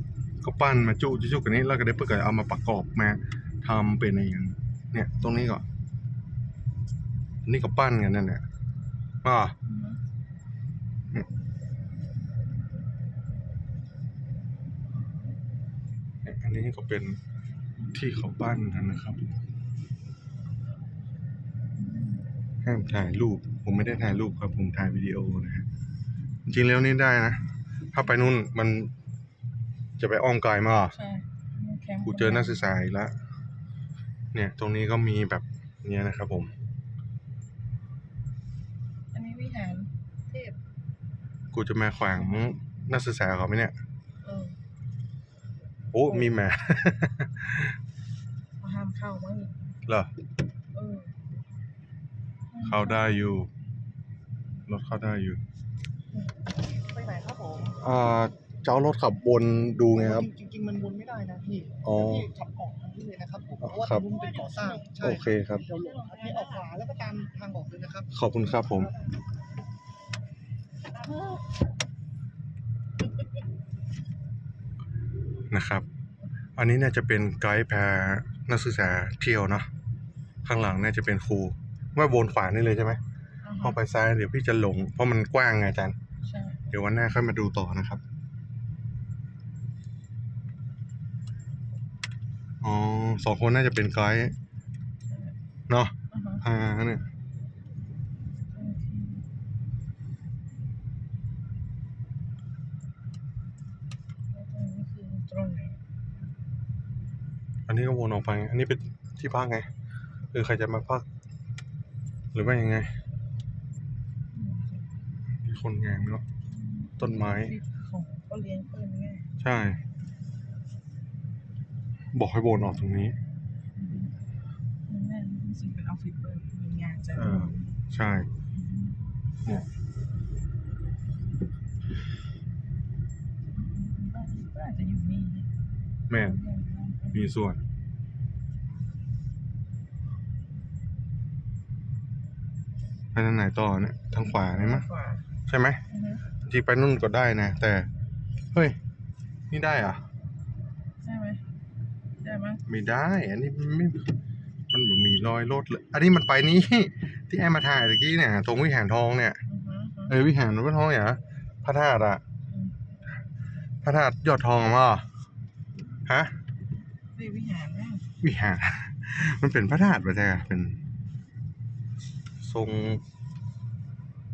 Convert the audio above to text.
ก็ปั้นมาจุจุจุกันนี้แล้วก็ได้เพื่อเอามาประกอบมาทำเป็นอะไรอย่างเนี่ย ตรงนี้ก็อันนี่ก็ปั้นกันนั่นแหละอ่าเนี่ย อันนี้ก็เป็นที่เขาปั้นกันนะครับ ห้ามถ่ายรูป ผมไม่ได้ถ่ายรูปครับ ผมถ่ายวิดีโอนะฮะ จริงๆแล้วนี่ได้นะ ถ้าไปนู่นมันจะไปอ้อมไกลมากใช่แคมป์กูเจอนักศึกษาอีกแล้ว เนี่ย ตรงนี้ก็มีแบบเนี้ยนะครับผม อันนี้วิหารเทพ กูจะมาขวางนักศึกษาเขาไหมเนี่ยเออ โอ้มีแหมาเขาห้ามเข้ามั้งนี่เหรอเออเข้าได้อยู่รถเข้าได้อยู่ไปไหนครับผมอ่าเจ้ารถขับวนดูไงครับ จริงๆมันวนไม่ได้นะพี่อ๋อพี่ขับออกทางนี้เลยนะครับผมเพราะว่าครัทาบงนู้นมันเป็นก่อสร้างใช่โอเคครับเดี๋ยวหลงครับพี่ออกขวาแล้วก็ตามทางออกเลยนะครับ ขอบคุณครับผม นะครับ อันนี้น่าจะเป็นไกด์แพรนักศึกษาเที่ยวเนาะข้างหลังน่าจะเป็นครูว่าวนขวานี่เลยใช่ไหมอ่าพอฮะไปซ้ายเดี๋ยวพี่จะหลงเพราะมันกว้างไงอาจารย์ใช่เดี๋ยววันหน้าค่อยมาดูต่อนะครับอ๋อสองคนน่าจะเป็นไกด์เนาะอ่าฮะ อ่าเนี่ย แล้วตรงนี้คือตรงไหน อันนี้ก็วนออกไป อันนี้เป็นที่พักไงคือใครจะมาพัก หรือว่ายังไงอืมมีคนงานเนาะต้นไม้ที่ของก็เลี้ยงเพิ่นไงใช่ บอกให้วนออกตรงนี้อืมนั่นรู้สึกเป็นออฟฟิศเพิ่นมีงานจะเออใช่ เนี่ยก็อาจจะอยู่นี่แม่นมีส่วน ไป ทางไหนต่อเนี่ยทางขวานี่มั้ยขวาใช่ไหมอือฮึจริงๆไปนู่นก็ได้นะ แต่ เฮ้ย นี่ได้เหรอะใช่ไหมได้มั้งไม่ได้ อันนี้มันไม่มันแบบมีรอยรถเลยอันนี้มันไปนี้ที่แอมมาถ่ายตะกี้เนี่ย ตรงวิหารทองเนี่ยอือฮึเออวิหารพระทองเนี่ยพระธาตุอะพระธาตุยอดทองมั้งฮะนี่วิหารแม่งวิหาร มันเป็นพระธาตุปะจ๊ะเป็น ทรง